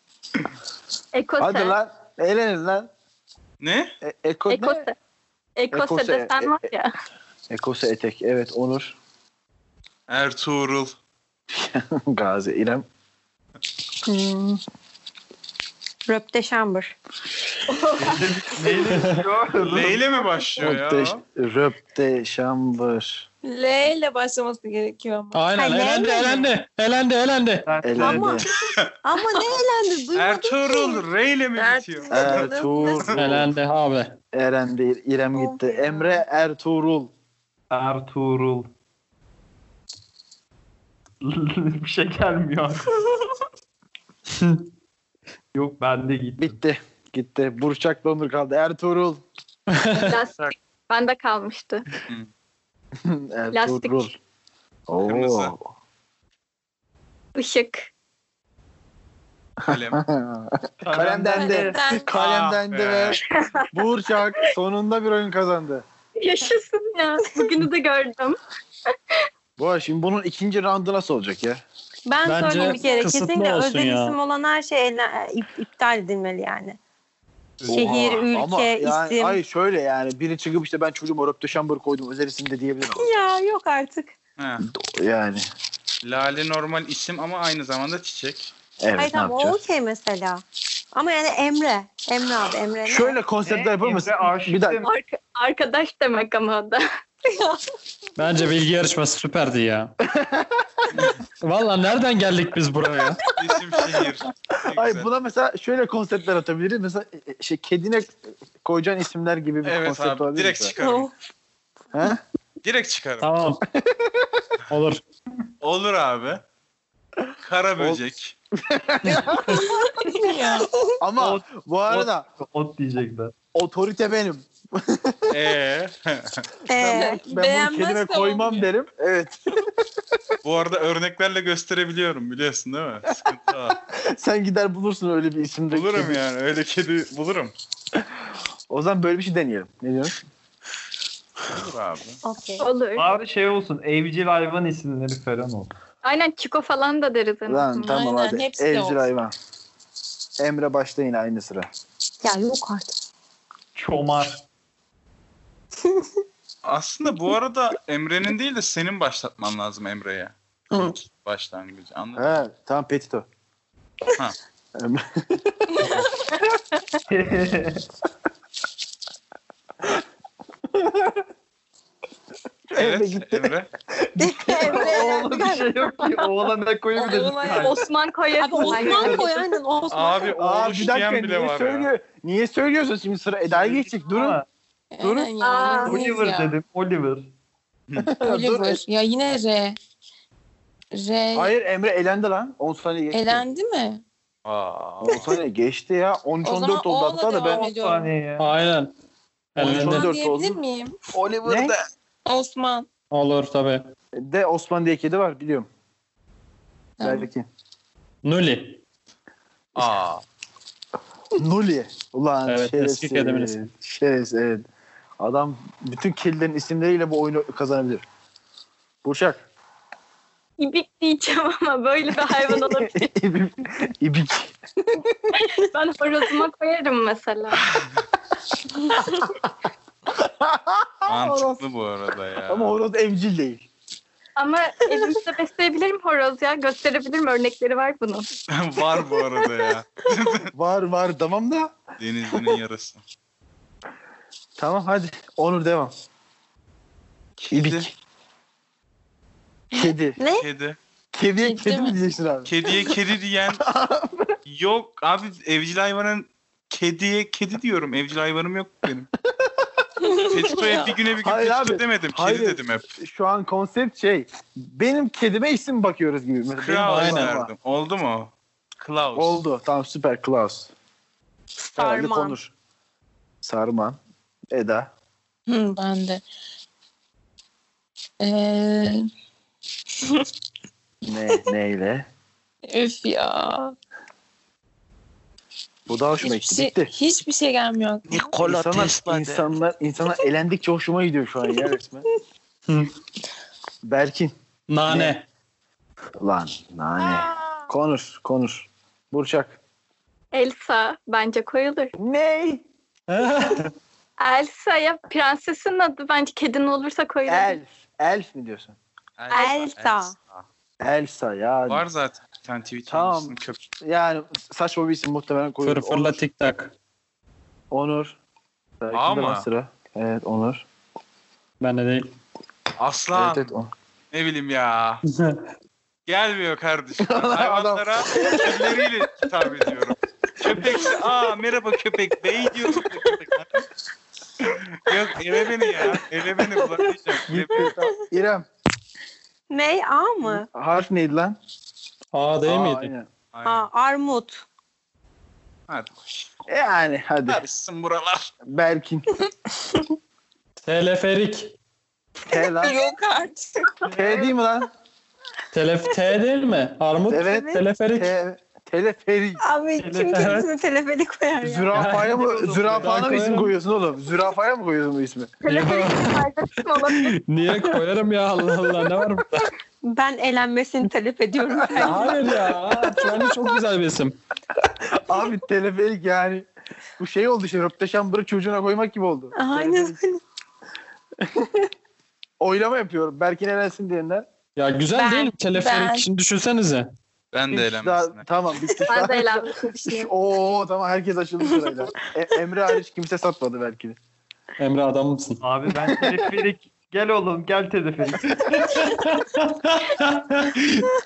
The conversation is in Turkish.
Ekose. Hadi lan. Eğlenin lan. Ne? E- Eko ne? Ekose. Ekose Ekose, e- desen var ya. Ekosa etek. Evet Onur. Ertuğrul. Gazi. İrem. Hmm. Röpteşambır. Neyle bitiyor? Leyle mi başlıyor ya? Röpte, röpte şambır. L ile başlaması gerekiyor ama. Aynen Ha, elendi L mi? elendi. Elendi elendi. Elendi. Ama- Ama ne elendi? Duymadım ki. Ertuğrul Reyle mi bitiyor? Ertuğrul. Elendi abi. Eren değil. İrem gitti. Emre Ertuğrul. Ertuğrul. bir şey gelmiyor. Yok ben de gittim. Bitti. Gitti. Burçak Donur kaldı. Ertuğrul. Lastik. Bende kalmıştı. Ertuğrul. Kırmızı. Oo. Işık. Kalem. Kalemden de. Kalemden. Kalemden de Ah ve be. Burçak sonunda bir oyun kazandı. Yaşasın ya. Bugünü de gördüm. Bu arada şimdi bunun ikinci roundu nasıl olacak ya? Ben Bence söyleyeyim bir kere. kısıtlı Kesinlikle olsun özel ya. isim olan her şey elden- e, ip- iptal edilmeli yani. Şey- Şehir, ülke, Ama yani, isim. Ay şöyle yani biri çıkıp işte ben çocuğuma Röpte Şambır koydum özel isim de diyebilir ama. Ya yok artık. Ha. Yani Lale normal isim ama aynı zamanda çiçek. evet Hayır ne tamam o yapacağız? okey mesela. Ama yani Emre. Emre abi Emre ne? Şöyle konseptler yapar E, mısın? Bir dakika. Arka- arkadaş demek ama o da. Bence bilgi yarışması süperdi ya. Valla nereden geldik biz buraya? İsim şehir. Ne Ay güzel. buna mesela şöyle konseptler atabiliriz. Mesela e, şey kedine koyacağın isimler gibi bir evet konsept abi olabilir. direkt Oh. mesela. çıkarım. Of. Ha? Direkt çıkarım. Tamam. Olur. Olur abi. Kara böcek. Ama Ot- bu arada Ot diyecekler. otorite benim. Ee, Ee, Ben bunu kendime Beğenmezsem koymam olmuyor. derim. Evet. bu arada örneklerle gösterebiliyorum biliyorsun değil mi? Sıkıntı var. Sen gider bulursun öyle bir isimde. Bulurum yani öyle kedi bulurum. O zaman böyle bir şey deneyelim. Ne diyorsun? Olur abi. okey. Olur. Bari şey olsun. Evcil hayvan isimleri falan olsun. Aynen Çiko falan da deriz en Lan azından. tamam Aynen, hadi. hepsi de Evcil olsun. hayvan. Emre başta yine aynı sıra. Ya yok artık. Çomar. Aslında bu arada Emre'nin değil de senin başlatman lazım Emre'ye. Başlangıcı anladın mı? Ha, tamam Petito. Ha. Emre- Emre Evet gitti. Emre. Oğlan bir şey yok ki. Oğlan ne koyayım dedim. Oğlan- Yani. Osman koyarız. Abi Osman koy aynen Osman. Abi Aa, oğluş bir diyen dakika bile niye, var ya. söylüyor, niye söylüyorsun şimdi sıra Eda'ya geçecek durun. Ha, Durun. Aynen ya, Aa, yine Oliver ya. dedim. Oliver. Dur, Oliver. Ya yine R. R. Hayır Emre elendi lan 10 saniye geçti. Elendi mi? Aa, 10 saniye geçti ya O zaman 13-14 oldu hatta O'la da devam ben ediyorum. Saniye ya. Aynen. Elinde. 14 Osman oldu. diyebilir miyim? Ne? Oliver'da. Osman. Olur tabii. de Osman diye kedi var biliyorum. Tamam. Ver bakayım. Nuli. Aa. Nuli. Ulan Evet, eski şerefsiz. kedimin ismi. Şerefsiz evet. Adam bütün kedilerin isimleriyle bu oyunu kazanabilir. Burçak. İbik diyeceğim ama böyle bir hayvan olabilir. İbik. İbik. Ben horozuma koyarım mesela. Mantıklı bu arada ya. Ama horoz evcil değil. Ama evimizde besleyebilirim horoz ya. Gösterebilirim. Örnekleri var bunun. var bu arada ya. Var var tamam da. Denizli'nin yarısı. Tamam hadi. Onur devam. Kedi. İbik. Kedi. Kedi. Kediye Kedi kedi mi mi? diyeceksin abi? Kediye kedi diyen yok abi evcil hayvanın kediye kedi diyorum. Evcil hayvanım yok benim. Petito'ya bir güne bir gün Hayır Petito abi, demedim. Kedi hayır. dedim hep. Şu an konsept şey. Benim kedime isim bakıyoruz gibi. Mesela benim Klaus hayvanım aynen. var. derdim. Oldu mu? Klaus. Oldu. Tamam süper Klaus. Herhalde Sarman. konur. Sarman. Eda. Hı, ben de. Ee, Ne, neyle? öf ya. Bu da hoşuma Hiçbir gitti. şey, Bitti. hiçbir şey gelmiyor. insanlar, insanlar, insanlar elendikçe hoşuma gidiyor şu an ya resmen. Hı. Berkin. Nane. Lan nane. Konur. Konur. Burçak. Elsa bence koyulur. Ney? Elsa ya prensesin adı bence kedin olursa koyulur. Elf. Elf mi diyorsun? Elsa. Elsa ya. Var zaten. Bir tane tweet Tamam. tamam. köpek. Yani saçma bir isim muhtemelen koyuyor. Fır fırla Onur. tik tak. Onur. Berkin'de Ama. var Sıra. Evet Onur. Ben de değil. Aslan. Evet, evet, Onur. Ne bileyim ya. Gelmiyor kardeşim. Ben Adam- Hayvanlara elleriyle hitap ediyorum. Köpekse aa merhaba köpek bey diyorum. Yok ele beni ya. Ele beni bulamayacağım. Ele beni. İrem. Ney A mı? Harf neydi lan? Aa değil Aa, Şey miydi? aynen. Aynen. Ha, armut. Hadi koş. Yani hadi. Karışsın buralar. Berkin. Teleferik. T lan. Yok artık. T değil mi lan? Telef T değil mi? Armut. Evet. Teleferik. T. Teleferi. Abi kim Telefer- kendisine teleferi koyar ya? Zürafaya mı, zürafana mı Ben isim koyarım. koyuyorsun oğlum? Zürafaya mı koyuyorsun bu ismi? Teleferik paylaşım olabilir. Niye koyarım ya Allah Allah ne var burada? Ben elenmesini talep ediyorum. Hayır ya. Yani çok güzel bir isim. Abi teleferik yani. Bu şey oldu işte röpteşambırı çocuğuna koymak gibi oldu. Aynen öyle. Oylama yapıyorum. Berkin elensin diyenler. Ya güzel Ben- değil mi teleferik? ben- Şimdi düşünsenize. Ben de Hiç elenmesin. daha- Tamam bitti. Ben de eğlenmişim düşünüyorum. Oo tamam herkes açıldı sırayla. E- Emre hariç kimse satmadı Berkin'i. Emre adam mısın? Abi ben teleferik. Gel oğlum gel teleferik.